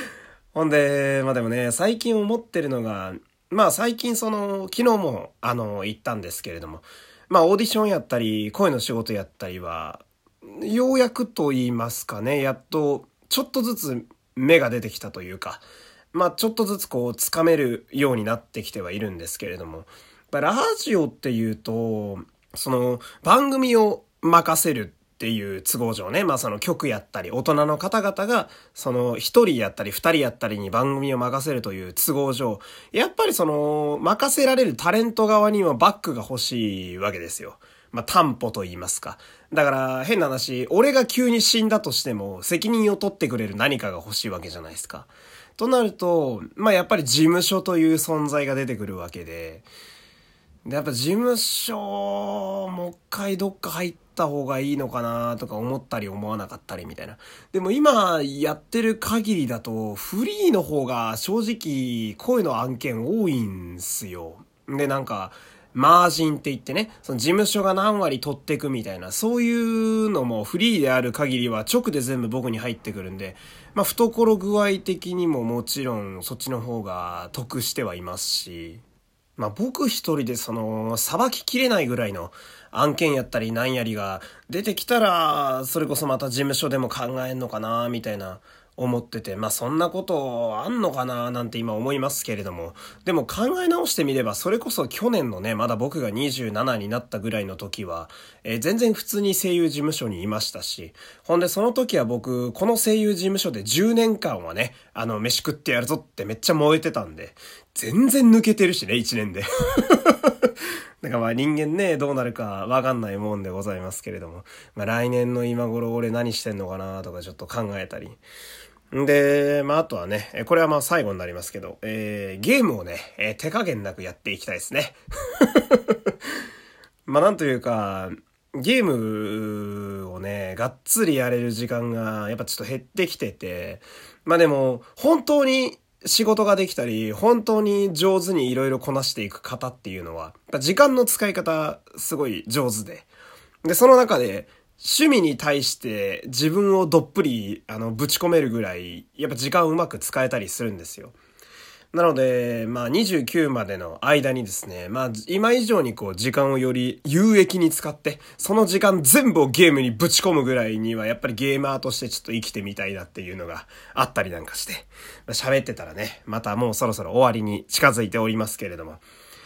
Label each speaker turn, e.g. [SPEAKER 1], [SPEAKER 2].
[SPEAKER 1] ほんで、まあでもね、最近思ってるのが、まあ最近その、昨日もあの、行ったんですけれども、まあオーディションやったり、声の仕事やったりは、ようやくと言いますかね、やっと、ちょっとずつ芽が出てきたというか、まあちょっとずつこう、つかめるようになってきてはいるんですけれども、ラジオっていうと、その、番組を任せるっていう都合上ね、まあその曲やったり、大人の方々が、その一人やったり二人やったりに番組を任せるという都合上、やっぱりその、任せられるタレント側にはバックが欲しいわけですよ。まあ担保と言いますか。だから変な話、俺が急に死んだとしても責任を取ってくれる何かが欲しいわけじゃないですか。となると、まあやっぱり事務所という存在が出てくるわけで、で、やっぱ事務所、もう一回どっか入った方がいいのかなとか思ったり思わなかったりみたいな。でも今やってる限りだと、フリーの方が正直声の案件多いんすよ。で、なんか、マージンって言ってね、その事務所が何割取ってくみたいな、そういうのもフリーである限りは直で全部僕に入ってくるんで、まあ懐具合的にももちろんそっちの方が得してはいますし、まあ僕一人でその、裁ききれないぐらいの案件やったり何やりが出てきたら、それこそまた事務所でも考えんのかな、みたいな思ってて、まあそんなことあんのかななんて今思いますけれども、でも考え直してみれば、それこそ去年のね、まだ僕が27になったぐらいの時は、えー、全然普通に声優事務所にいましたし、ほんでその時は僕、この声優事務所で10年間はね、あの、飯食ってやるぞってめっちゃ燃えてたんで、全然抜けてるしね、1年で。だかまあ人間ね、どうなるかわかんないもんでございますけれども、まあ来年の今頃俺何してんのかなとかちょっと考えたり。んで、まああとはね、これはまあ最後になりますけど、えー、ゲームをね、えー、手加減なくやっていきたいですね。まあなんというか、ゲームをね、がっつりやれる時間がやっぱちょっと減ってきてて、まあでも、本当に仕事ができたり、本当に上手にいろいろこなしていく方っていうのは、時間の使い方すごい上手で。で、その中で、趣味に対して自分をどっぷり、あの、ぶち込めるぐらい、やっぱ時間をうまく使えたりするんですよ。なので、まあ29までの間にですね、まあ今以上にこう時間をより有益に使って、その時間全部をゲームにぶち込むぐらいにはやっぱりゲーマーとしてちょっと生きてみたいなっていうのがあったりなんかして、喋ってたらね、またもうそろそろ終わりに近づいておりますけれども、